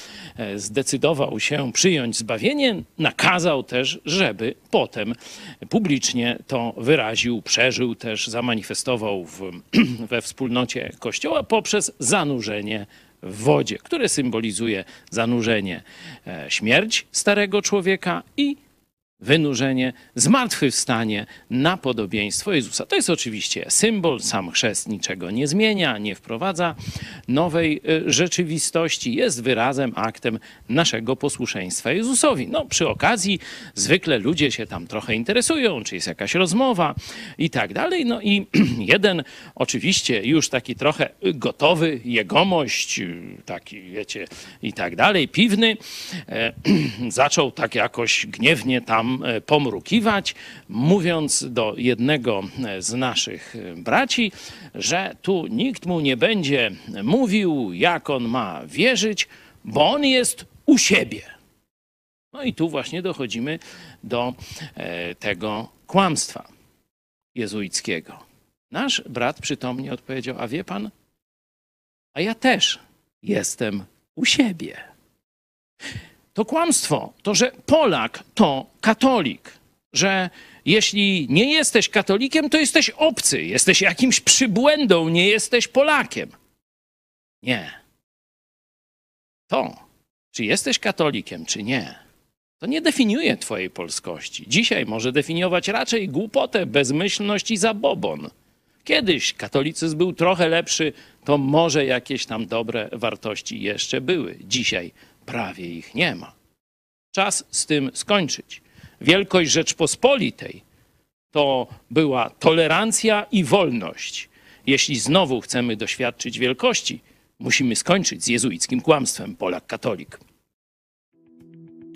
e, zdecydował się przyjąć zbawienie, nakazał też, żeby potem publicznie to wyraził, przeżył też, zamanifestował w, we wspólnocie Kościoła poprzez zanurzenie w wodzie, które symbolizuje zanurzenie e, śmierć starego człowieka i wynurzenie, zmartwychwstanie na podobieństwo Jezusa. To jest oczywiście symbol, sam chrzest niczego nie zmienia, nie wprowadza nowej y, rzeczywistości, jest wyrazem, aktem naszego posłuszeństwa Jezusowi. No przy okazji zwykle ludzie się tam trochę interesują, czy jest jakaś rozmowa i tak dalej. No i jeden oczywiście już taki trochę y, gotowy jegomość, y, taki wiecie i tak dalej, piwny, e, zaczął tak jakoś gniewnie tam e, pomrukiwać, mówiąc do jednego e, z naszych e, braci, że tu nikt mu nie będzie mówił, jak on ma wierzyć, bo on jest u siebie. No i tu właśnie dochodzimy do e, tego kłamstwa jezuickiego. Nasz brat przytomnie odpowiedział: A wie pan, a ja też jestem u siebie. To kłamstwo, to że Polak to katolik, że jeśli nie jesteś katolikiem, to jesteś obcy, jesteś jakimś przybłędą, nie jesteś Polakiem. Nie. To, czy jesteś katolikiem, czy nie, to nie definiuje twojej polskości. Dzisiaj może definiować raczej głupotę, bezmyślność i zabobon. Kiedyś katolicyzm był trochę lepszy, to może jakieś tam dobre wartości jeszcze były. Dzisiaj prawie ich nie ma. Czas z tym skończyć. Wielkość Rzeczpospolitej to była tolerancja i wolność. Jeśli znowu chcemy doświadczyć wielkości, musimy skończyć z jezuickim kłamstwem Polak-katolik.